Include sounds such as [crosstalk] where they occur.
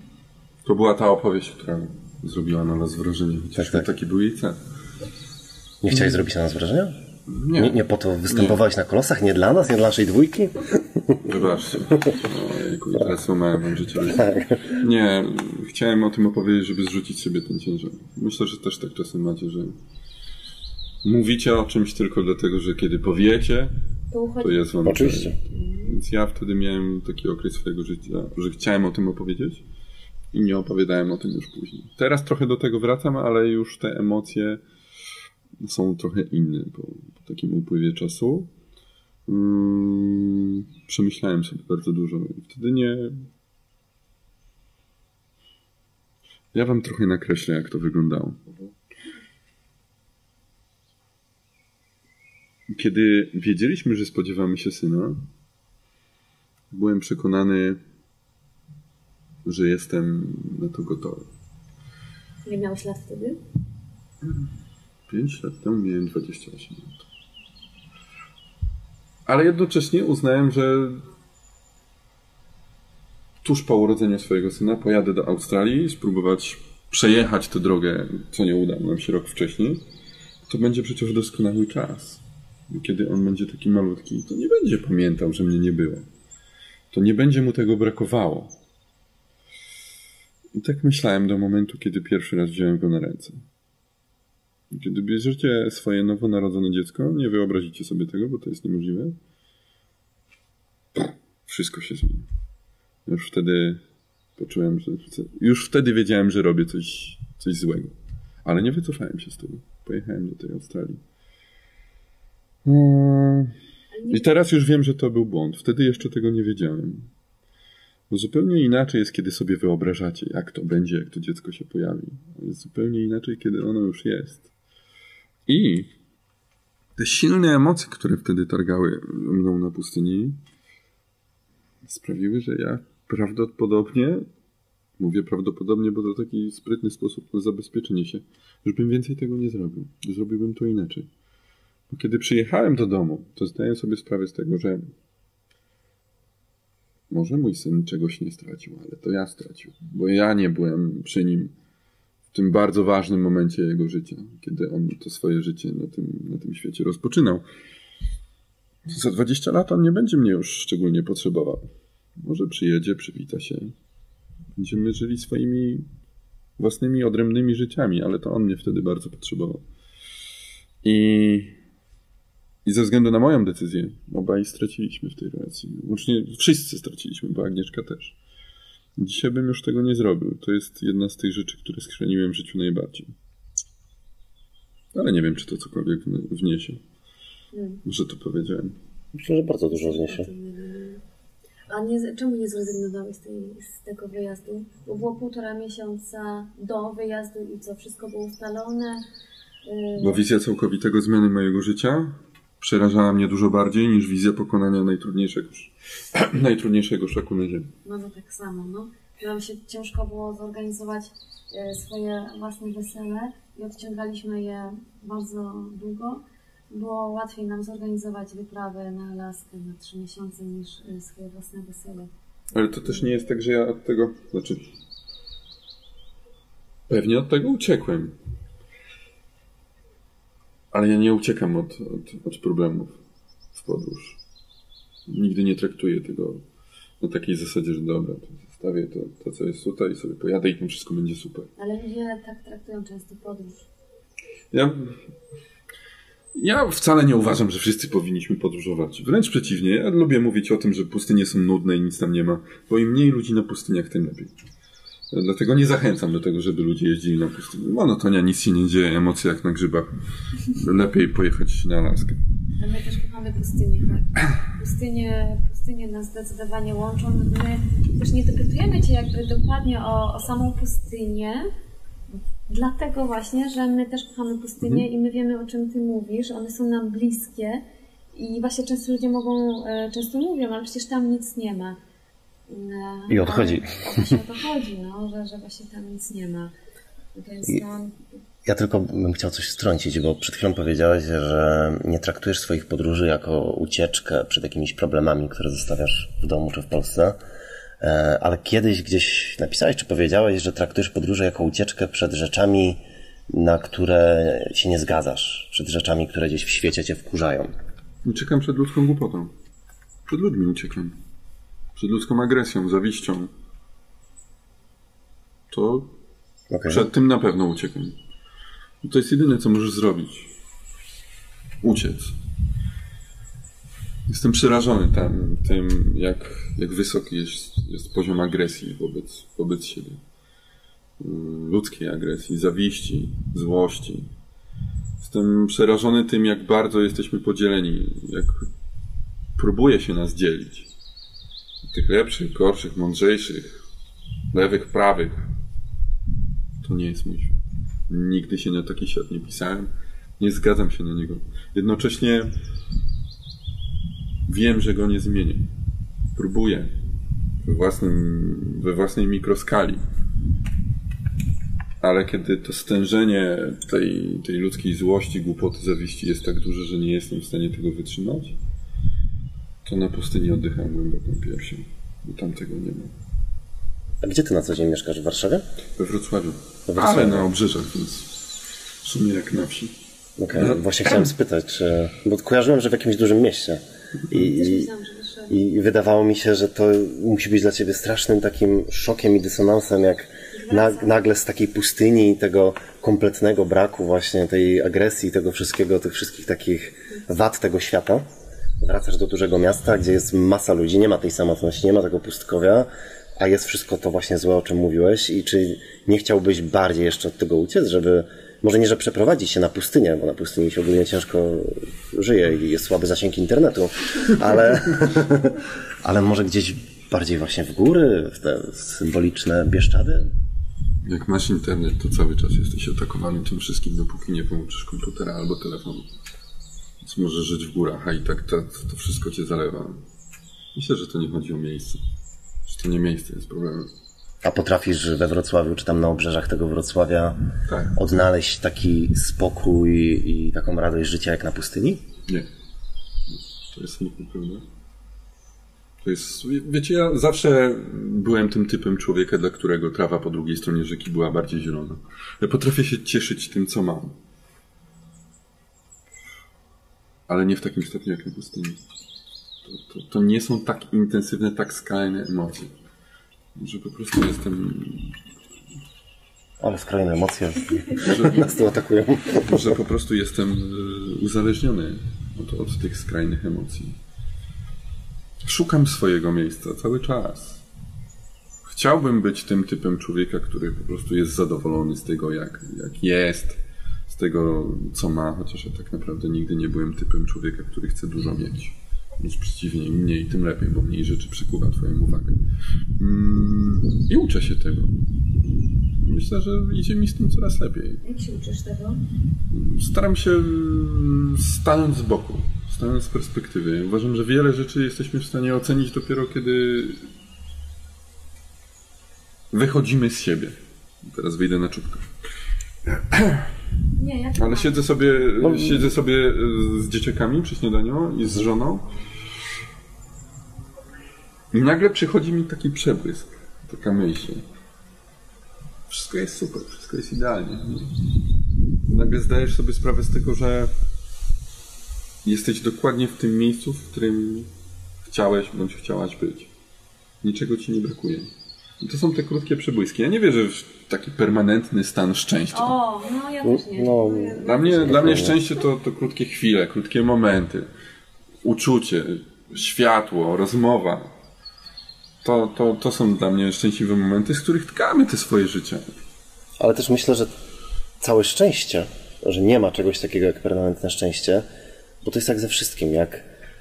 To była ta opowieść, która zrobiła na nas wrażenie. Chociaż Tak, tak. taki był jej cel. Nie chciałeś zrobić na nas wrażenia? Nie, Nie, nie po to występowałeś na kolosach? Nie dla nas? Nie dla naszej dwójki? wybaczcie. Ojejku, teraz złamałem wam życie. Tak. Nie, chciałem o tym opowiedzieć, żeby zrzucić sobie ten ciężar. Myślę, że też tak czasem macie, że mówicie o czymś tylko dlatego, że kiedy powiecie, To jest wam Oczywiście. Więc ja wtedy miałem taki okres swojego życia, że chciałem o tym opowiedzieć i nie opowiadałem o tym już później. Teraz trochę do tego wracam, ale już te emocje są trochę inne po, po takim upływie czasu. Mm, przemyślałem sobie bardzo dużo i wtedy nie. Ja wam trochę nakreślę, jak to wyglądało. Kiedy wiedzieliśmy, że spodziewamy się syna, byłem przekonany, że jestem na to gotowy. Ile miałeś lat wtedy? 5 lat temu miałem 28 lat. Ale jednocześnie uznałem, że tuż po urodzeniu swojego syna pojadę do Australii, spróbować przejechać tę drogę, co nie udało nam się rok wcześniej. To będzie przecież doskonały czas. Kiedy on będzie taki malutki, to nie będzie pamiętał, że mnie nie było. To nie będzie mu tego brakowało. I tak myślałem do momentu, kiedy pierwszy raz wziąłem go na ręce. Kiedy bierzecie swoje nowonarodzone dziecko, nie wyobrazicie sobie tego, bo to jest niemożliwe. Wszystko się zmieni. Już wtedy poczułem, że już wtedy wiedziałem, że robię coś, coś złego. Ale nie wycofałem się z tego. Pojechałem do tej Australii. Mm. I teraz już wiem, że to był błąd. Wtedy jeszcze tego nie wiedziałem. Bo zupełnie inaczej jest, kiedy sobie wyobrażacie, jak to będzie, jak to dziecko się pojawi. A Jest zupełnie inaczej, kiedy ono już jest. I te silne emocje, które wtedy targały mną na pustyni, sprawiły, że ja prawdopodobnie, mówię prawdopodobnie, bo to taki sprytny sposób na zabezpieczenie się, już bym więcej tego nie zrobił. Zrobiłbym to inaczej. Kiedy przyjechałem do domu, to zdałem sobie sprawę z tego, że może mój syn czegoś nie stracił, ale to ja stracił, bo ja nie byłem przy nim w tym bardzo ważnym momencie jego życia, kiedy on to swoje życie na tym, na tym świecie rozpoczynał. Za 20 lat on nie będzie mnie już szczególnie potrzebował. Może przyjedzie, przywita się. Będziemy żyli swoimi własnymi odrębnymi życiami, ale to on mnie wtedy bardzo potrzebował. I i ze względu na moją decyzję, obaj straciliśmy w tej relacji. Łącznie wszyscy straciliśmy, bo Agnieszka też. Dzisiaj bym już tego nie zrobił. To jest jedna z tych rzeczy, które skrzeniłem w życiu najbardziej. Ale nie wiem, czy to cokolwiek wniesie. Hmm. Że to powiedziałem. Myślę, że bardzo dużo zniesie. A nie, czemu nie zrezygnowałeś z, tej, z tego wyjazdu? Bo było półtora miesiąca do wyjazdu i co, wszystko było ustalone? Yy, Bo wizja całkowitego zmiany mojego życia przerażała mnie dużo bardziej niż wizja pokonania najtrudniejszego, [clears throat] najtrudniejszego na ziemi. No to tak samo, no. Nam się ciężko było zorganizować e, swoje własne wesele i odciągaliśmy je bardzo długo. Było łatwiej nam zorganizować wyprawę na Alaskę na trzy miesiące niż e, swoje własne wesele. Ale to też nie jest tak, że ja od tego. Znaczy. Pewnie od tego uciekłem. Ale ja nie uciekam od, od, od problemów w podróż. Nigdy nie traktuję tego na takiej zasadzie, że dobra, to zostawię to, to, co jest tutaj i sobie pojadę i tam wszystko będzie super. Ale ludzie tak traktują często podróż. Ja, ja wcale nie uważam, że wszyscy powinniśmy podróżować. Wręcz przeciwnie, ja lubię mówić o tym, że pustynie są nudne i nic tam nie ma, bo im mniej ludzi na pustyniach, tym lepiej. Dlatego nie zachęcam do tego, żeby ludzie jeździli na pustynię. Monotonia, nic się nie dzieje, emocje jak na grzybach. Lepiej pojechać na Alaskę. No my też kochamy pustynię, tak. Pustynie, pustynie nas zdecydowanie łączą. My też nie dopytujemy Cię jakby dokładnie o, o samą pustynię, dlatego właśnie, że my też kochamy pustynię i my wiemy o czym Ty mówisz, one są nam bliskie i właśnie często ludzie mogą, e, często mówią, ale przecież tam nic nie ma. I odchodzi. ale Właśnie o to chodzi, no, że, że właśnie tam nic nie ma. Więc I- no, Ja tylko bym chciał coś wtrącić, bo przed chwilą powiedziałeś, że nie traktujesz swoich podróży jako ucieczkę przed jakimiś problemami, które zostawiasz w domu czy w Polsce. E, Ale kiedyś gdzieś napisałeś czy powiedziałeś, że traktujesz podróże jako ucieczkę przed rzeczami, na które się nie zgadzasz, przed rzeczami, które gdzieś w świecie cię wkurzają. Uciekam przed ludzką głupotą. Przed ludźmi uciekam. Przed ludzką agresją, zawiścią. To Okay. Przed tym na pewno uciekam. To jest jedyne, co możesz zrobić. Uciec. Jestem przerażony tam, tym, jak, jak wysoki jest, jest poziom agresji wobec, wobec siebie. Ludzkiej agresji, zawiści, złości. Jestem przerażony tym, jak bardzo jesteśmy podzieleni, jak próbuje się nas dzielić. Tych lepszych, gorszych, mądrzejszych, lewych, prawych, to nie jest mój świat. Nigdy się na taki świat nie pisałem. Nie zgadzam się na niego. Jednocześnie wiem, że go nie zmienię. Próbuję we, własnym, we własnej mikroskali. Ale kiedy to stężenie tej, tej ludzkiej złości, głupoty, zawiści jest tak duże, że nie jestem w stanie tego wytrzymać, to na pustyni oddycham głęboką piersią. Bo tam tego nie ma. A gdzie ty na co dzień mieszkasz? W Warszawie? We Wrocławiu. We Wrocławiu. Ale na obrzeżach, więc w sumie jak na wsi. Okej, właśnie chciałem spytać, czy... bo kojarzyłem, że w jakimś dużym mieście. I, i. I wydawało mi się, że to musi być dla ciebie strasznym takim szokiem i dysonansem, jak na, nagle z takiej pustyni i tego kompletnego braku właśnie tej agresji, tego wszystkiego, tych wszystkich takich wad tego świata, wracasz do dużego miasta, gdzie jest masa ludzi, nie ma tej samotności, nie ma tego pustkowia, a jest wszystko to właśnie złe, o czym mówiłeś i czy nie chciałbyś bardziej jeszcze od tego uciec, żeby może nie, że przeprowadzić się na pustynię, bo na pustyni się ogólnie ciężko żyje i jest słaby zasięg internetu, ale, [laughs] ale może gdzieś bardziej właśnie w góry, w te symboliczne Bieszczady? Jak masz internet, to cały czas jesteś atakowany tym wszystkim, dopóki nie połączysz komputera albo telefonu. Więc możesz żyć w górach, a i tak to, to wszystko cię zalewa. Myślę, że to nie chodzi o miejsce. Że to nie miejsce jest problemem. A potrafisz we Wrocławiu, czy tam na obrzeżach tego Wrocławia Tak. odnaleźć taki spokój i taką radość życia jak na pustyni? Nie. To jest nieprawda. To jest, wiecie, ja zawsze byłem tym typem człowieka, dla którego trawa po drugiej stronie rzeki była bardziej zielona. Ja potrafię się cieszyć tym, co mam. Ale nie w takim stopniu jak na pustyni. To, to, to nie są tak intensywne, tak skalne emocje. Że po prostu jestem, Ale skrajne emocje że, [laughs] nas tu atakują. że po prostu jestem y, uzależniony od, od tych skrajnych emocji. Szukam swojego miejsca cały czas. Chciałbym być tym typem człowieka, który po prostu jest zadowolony z tego, jak, jak jest, tego, co ma, chociaż ja tak naprawdę nigdy nie byłem typem człowieka, który chce dużo mieć. Wręcz przeciwnie, im mniej, tym lepiej, bo mniej rzeczy przykuwa Twoją uwagę. Mm, I uczę się tego. Myślę, że idzie mi z tym coraz lepiej. Jak się uczysz tego? Staram się stanąć z boku, stanąć z perspektywy. Uważam, że wiele rzeczy jesteśmy w stanie ocenić dopiero kiedy wychodzimy z siebie. Teraz wyjdę na czubkę. [clears throat] Nie, ja Ale siedzę sobie, siedzę sobie z dzieciakami przy śniadaniu i z żoną. I nagle przychodzi mi taki przebłysk, taka myśl. Wszystko jest super, wszystko jest idealnie. Na- nagle zdajesz sobie sprawę z tego, że jesteś dokładnie w tym miejscu, w którym chciałeś bądź chciałaś być. Niczego ci nie brakuje. To są te krótkie przebłyski. Ja nie wierzę w taki permanentny stan szczęścia. O, no ja też nie. No, Ja- Dla mnie, dla mnie szczęście to, to krótkie chwile, krótkie momenty, uczucie, światło, rozmowa. To, to, to są dla mnie szczęśliwe momenty, z których tkamy te swoje życie. Ale też myślę, że całe szczęście, że nie ma czegoś takiego jak permanentne szczęście, bo to jest jak ze wszystkim. Jak